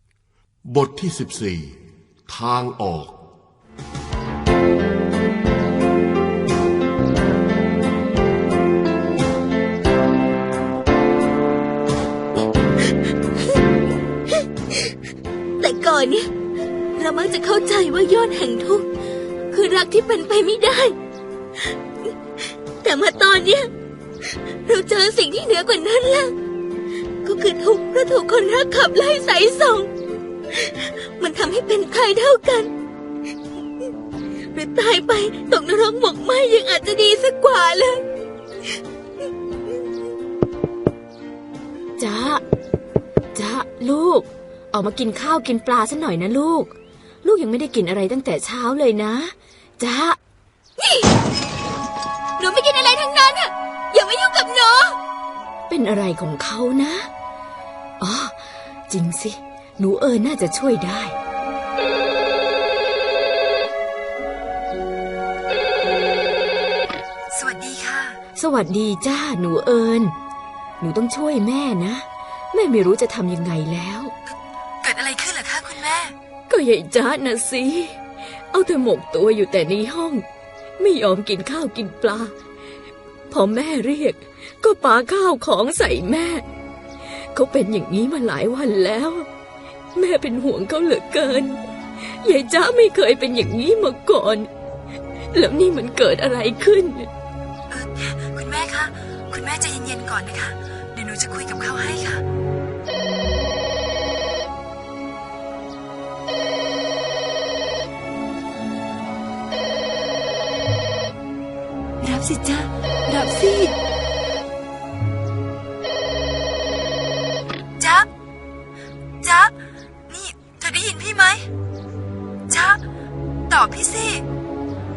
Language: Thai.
บทที่ 14 ทางออก แต่ก่อนเนี่ย เรามักจะเข้าใจว่ายอดแห่งทุกข์คือรักที่เป็นไปไม่ได้ แต่มาตอนเนี้ย เราเจอสิ่งที่เหนือกว่านั้นแล้ว ก็คือทุกข์เพราะถูกคนรักขับไล่ใส่ส่ง มันทำให้เป็นใครเท่ากัน หรือตายไปตกนรกหมกไหมยังอาจจะดีสักกว่าเลยจ้าจ้าลูก ออกมากินข้าวกินปลาสักหน่อยนะลูก ลูกยังไม่ได้กินอะไรตั้งแต่เช้าเลยนะจ้าหนูไม่กินอะไรทั้งนั้นอะอย่ามายุ่งกับหนูเป็นอะไรของเขานะอ๋อ จริงสิ หนูเอิญน่าจะช่วยได้ สวัสดีค่ะ สวัสดีจ้าหนูเอิญหนูต้องช่วยแม่นะ แม่ไม่รู้จะทำยังไงแล้ว เกิดอะไรขึ้นเหรอคะคุณแม่ ก็ยายจ้าน่ะสิ เอาแต่หมกตัวอยู่แต่ในห้อง ไม่ยอมกินข้าวกินปลา พอแม่เรียก ก็ปาข้าวของใส่แม่ เขาเป็นอย่างนี้มาหลายวันแล้ว แม่เป็นห่วงเขาเหลือเกินยายจ้าไม่เคยเป็นอย่างนี้มาก่อน แล้วนี่มันเกิดอะไรขึ้น คุณแม่คะ คุณแม่ใจเย็นๆก่อนนะคะ เดี๋ยวหนูจะคุยกับเขาให้ค่ะ รับสิจ้ารับสิ ตอบพี่สิ